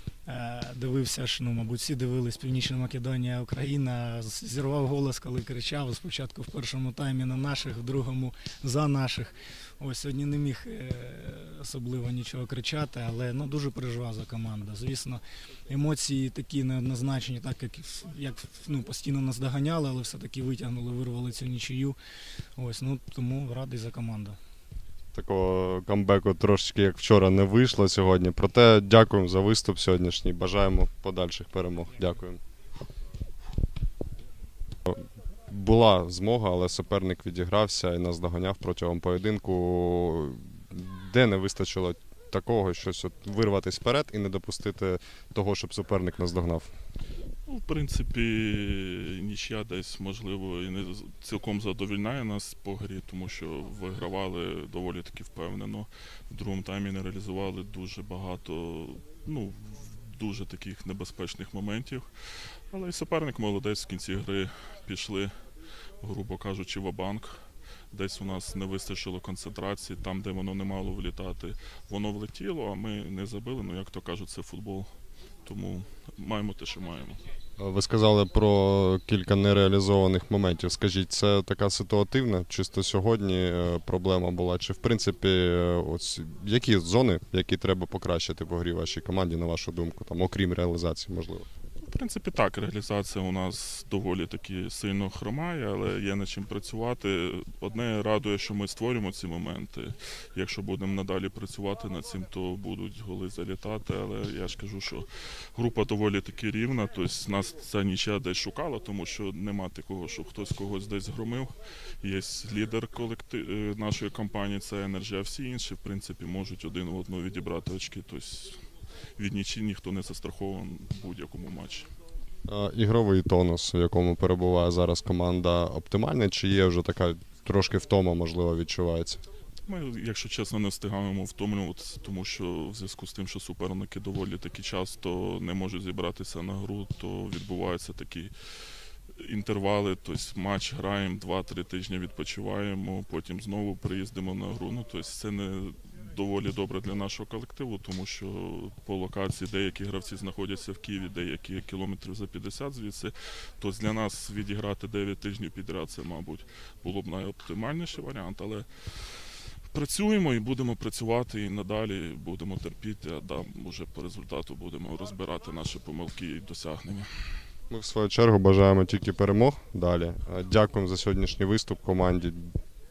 дивився ж, ну, мабуть, всі дивились Північна Македонія, Україна. Зірвав голос, коли кричав. Спочатку в першому таймі на наших, в другому за наших. Ось сьогодні не міг е, особливо нічого кричати, але ну, дуже переживав за команду. Звісно, емоції такі неоднозначні, так як, як ну, постійно нас доганяли, але все-таки витягнули, вирвали цю нічию. Ось, ну, тому радий за команду. Такого камбеку трошечки як вчора не вийшло сьогодні. Проте дякуємо за виступ сьогоднішній. Бажаємо подальших перемог. Дякуємо. Була змога, але суперник відігрався і нас доганяв протягом поєдинку. Де не вистачило такого, щось от вирватися вперед і не допустити того, щоб суперник нас догнав. Ну, в принципі, нічия десь, можливо, і не цілком задовільняє нас по грі, тому що вигравали доволі таки впевнено. В другому таймі не реалізували дуже багато, ну, дуже таких небезпечних моментів. Але і суперник молодець в кінці гри пішли, грубо кажучи, в банк Десь у нас не вистачило концентрації, там, де воно не мало влітати, воно влетіло, а ми не забили. Ну, як то кажуть, це футбол. Тому маємо те, що маємо. Ви сказали про кілька нереалізованих моментів. Скажіть, це така ситуативна, чисто сьогодні е, проблема була? Чи в принципі, е, ось які зони, які треба покращити по грі вашій команді, на вашу думку, там, окрім реалізації, можливо? Принципі, так, реалізація у нас доволі таки сильно хромає, але є над чим працювати. Одне радує, що ми створюємо ці моменти. Якщо будемо надалі працювати над цим, то будуть голи залітати. Але я ж кажу, що група доволі таки рівна. Тобто нас ця нічия десь шукала, тому що нема такого, що хтось когось десь громив. Є лідер колектив нашої компанії, це а всі інші, в принципі, можуть один в одного відібрати очки. Тобто від нічі ніхто не застрахований в будь-якому матчі. Ігровий тонус, в якому перебуває зараз команда, оптимальний, чи є вже така трошки втома, можливо, відчувається? Ми, якщо чесно, не встигаємо втомлюватися, тому що в зв'язку з тим, що суперники доволі таки часто не можуть зібратися на гру, то відбуваються такі інтервали. Тобто матч граємо, 2-3 тижні відпочиваємо, потім знову приїздимо на гру. Ну, тобто це не доволі добре для нашого колективу, тому що по локації деякі гравці знаходяться в Києві, деякі кілометрів за 50 звідси. То для нас відіграти 9 тижнів підряд це, мабуть, було б найоптимальніший варіант, але працюємо і будемо працювати і надалі будемо терпіти, а там уже по результату будемо розбирати наші помилки і досягнення. Ми в свою чергу бажаємо тільки перемог далі. Дякуємо за сьогоднішній виступ команді.